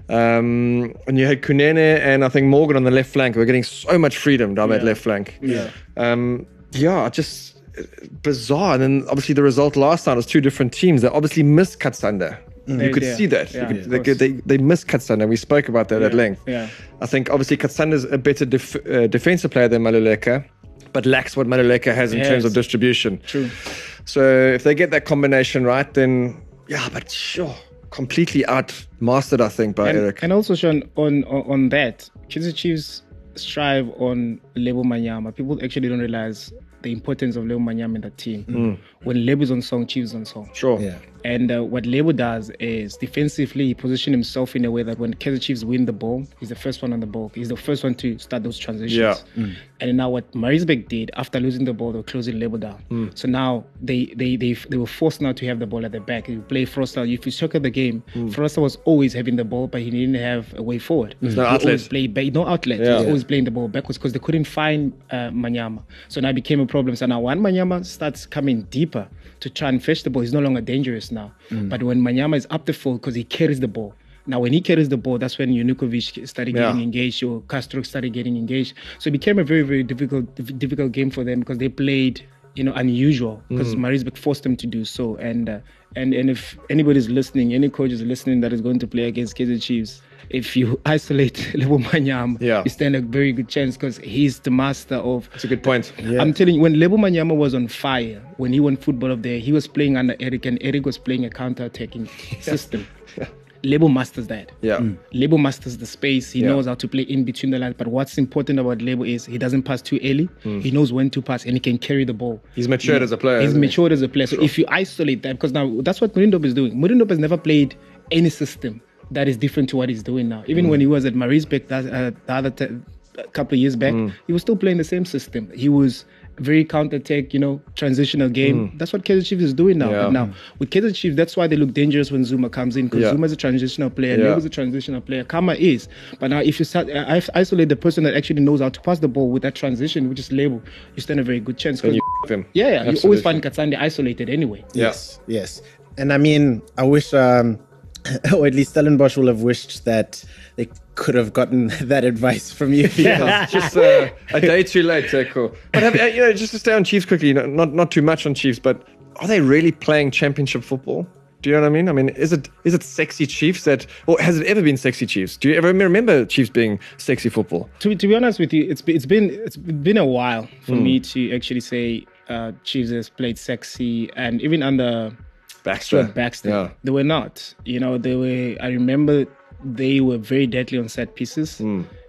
Um, and you had Kunene and I think Morgan on the left flank. We're getting so much freedom down that Yeah. left flank. Yeah. Um, yeah, just uh, bizarre. And then obviously the result last time was two different teams that obviously missed Katsanda. You Mm. They- could yeah. see that. You Yeah, could- of they, could- they, they missed Katsanda. We spoke about that at Yeah, length. yeah. I think obviously Katsanda's a better def- uh, defensive player than Maluleka, but lacks what Maluleka has in Yes. terms of distribution. True. So if they get that combination right, then yeah, but sure, completely outmastered, I think, by and, Eric. and also, Sean, on on, on that, Kaiser Chiefs strive on Lebo Manyama. People actually don't realize the importance of Lebo Manyama in the team. When Lebo's on song, Chiefs on song. sure. Yeah. And uh, what Lebo does is defensively, he positions himself in a way that when Kaiser Chiefs win the ball, he's the first one on the ball. He's the first one to start those transitions. Yeah. And now what Marisbeck did after losing the ball, they were closing Lebo down. So now they they, they they were forced now to have the ball at the back. You play Froster. If you check out the game, Froster was always having the ball, but he didn't have a way forward. no He outlet. always played back, no outlet. He was Yeah. always playing the ball backwards because they couldn't find uh, Manyama. So now it became a problem. So now when Manyama starts coming deeper to try and fetch the ball, he's no longer dangerous now. Mm. But when Manyama is up the field because he carries the ball. Now, when he carries the ball, that's when Yanukovych started Yeah. getting engaged or Castro started getting engaged. So it became a very, very difficult, diff- difficult game for them because they played, you know, unusual because Marisbeck forced them to do so. And uh, and and if anybody's listening, any coach is listening that is going to play against Kaiser Chiefs, if you isolate Lebo Manyama, Yeah. you stand a very good chance because he's the master of. It's a good point. I'm telling you, when Lebo Manyama was on fire, when he won football of the year, he was playing under Eric, and Eric was playing a counter-attacking system. Lebo masters that. Mm. Yeah. Lebo masters the space. He Yeah. knows how to play in between the lines. But what's important about Lebo is he doesn't pass too early. Mm. He knows when to pass, and he can carry the ball. He's matured as a player. He's hasn't he? matured as a player. So if you isolate that, because now that's what Mourinho is doing. Mourinho has never played any system that is different to what he's doing now. Mm. Even when he was at Mm. Marisbeck that, uh, the other t- a couple of years back, he was still playing the same system. He was very counter tech, you know, transitional game. That's what Kaiser Chiefs is doing now. Mm. Yeah. Now with Kaiser Chiefs, that's why they look dangerous when Zuma comes in because Yeah. Zuma's a transitional player, Yeah. Nego's a transitional player, Kama is. But now if you start, I I isolate the person that actually knows how to pass the ball with that transition, which is label, you stand a very good chance. 'cause- you f- him. yeah, yeah, you Absolutely. always find Katsande isolated anyway. Yeah. Yes, yes. And I mean, I wish, um, or at least Stellenbosch will have wished that they could have gotten that advice from you. It's just uh, a day too late, uh, cool. But have, uh, you know, just to stay on Chiefs quickly, no- not not too much on Chiefs, but are they really playing championship football? Do you know what I mean? I mean, is it is it sexy Chiefs that, or has it ever been sexy Chiefs? Do you ever remember Chiefs being sexy football? to, to be honest with you, it's be- it's been it's been a while for me to actually say uh, Chiefs has played sexy, and even under Baxter, Stuart Baxter, Yeah. they were not. You know, they were. I remember they were very deadly on set pieces, Hmm.